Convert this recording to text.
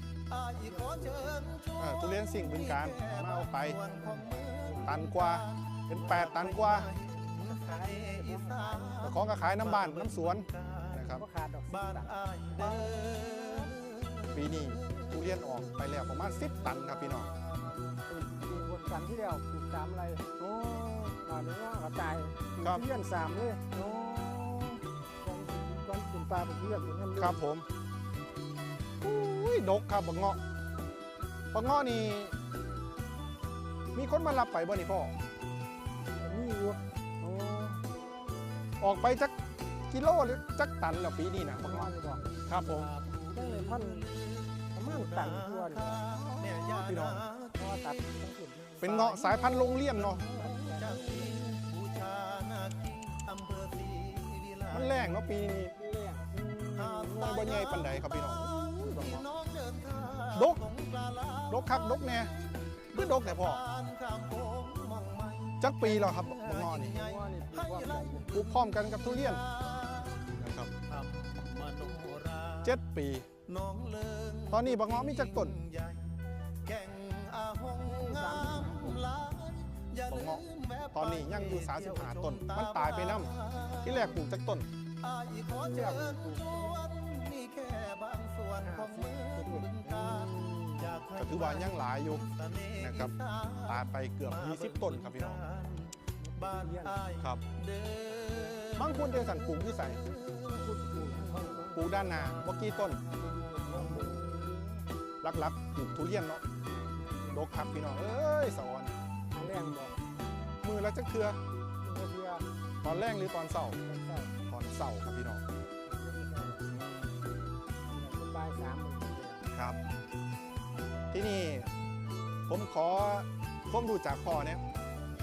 อายขอเชิญชวนอ่าทุเรียนสิ่งบึงการมาเอาไปวันของเมืองตันกว่า เป็น 8 ตันกว่าของก็ขายน้ำบ้านน้ำสวนนะครับปีนี้ทุเรียนออกไปแล้วประมาณ 10 ตันครับพี่น้องปีบนกันที่แล้วปลูกสามไรโอ้ตอนนี้ว่ากระจายครับเลี้ยนสามเลยก้อนก้อนกินปลาเป็นเลี้ยนอย่างนั้นครับผมอุ้ยดกครับบักเงาะบักเงาะนี่มีคนมารับไปบ่นี่พ่อ อยู่โอ้ออกไปจักกิโลหรือจักตันแล้วปีนี้นะปบัระกมาเงาะณนี้บอกครับผมได้เลยพันประมาณตันตัวนี่แม่ยาพี่น้องเพราะว่าตัดทั้งสุดเป็นเงาะสายพันธุ์โรงเรียนเนาะจากที่บูชานาคีอำเภอศรีวิไลมันแรงเนาะปีนี้เลี้ยงมวยบ่ใหญ่ปานใดครับพี่น้องอุ้ยบักเงาะน้องเดินทางดกดกคักดกแน่คือดกแต่พ่อ จักปีแล้วครับบักเงาะนี่ว่านี่ปลูกว่ากันปลูกพร้อมกันกับทุเรียนนะครับทำมโนราเจ็ดปีน้องเลิงตอนนี้บักเงาะมีจักต้นใหญ่แก่งอาหงงามหลายอย่าบักลืเงาะมแวะไปตอนนี้ยังอยู่35ต้น มันตายไปน้ำที่แรกปลูกจักต้นอายขอเชิญชวนนี่แค่บางส่วนของเมืองบึงกาฬอยา กให้ก็ถือว่ายังหลายอยู่เสน่ห์นะครับอีสานตายไปเกือบ 20 ต้นครับพี่น้องบ้านอายครับเดินบางคนเดสันปลูกที่ใส่พูดปลูกเขาปลูกด้านหน้าเมื่อกี้ต้นลักๆปลูกทุเรียนเนาะดกคักพี่น้องเอ้ยสะออนแรงบอกมือละจักเทือเพื่อเพื่อตอนแรกหรือตอนเสาร์ใส่ตอนเสาร์ครับพี่น้องเป็นใบ ที่นี่ผมขอผมดูจากพ่อเนี่ย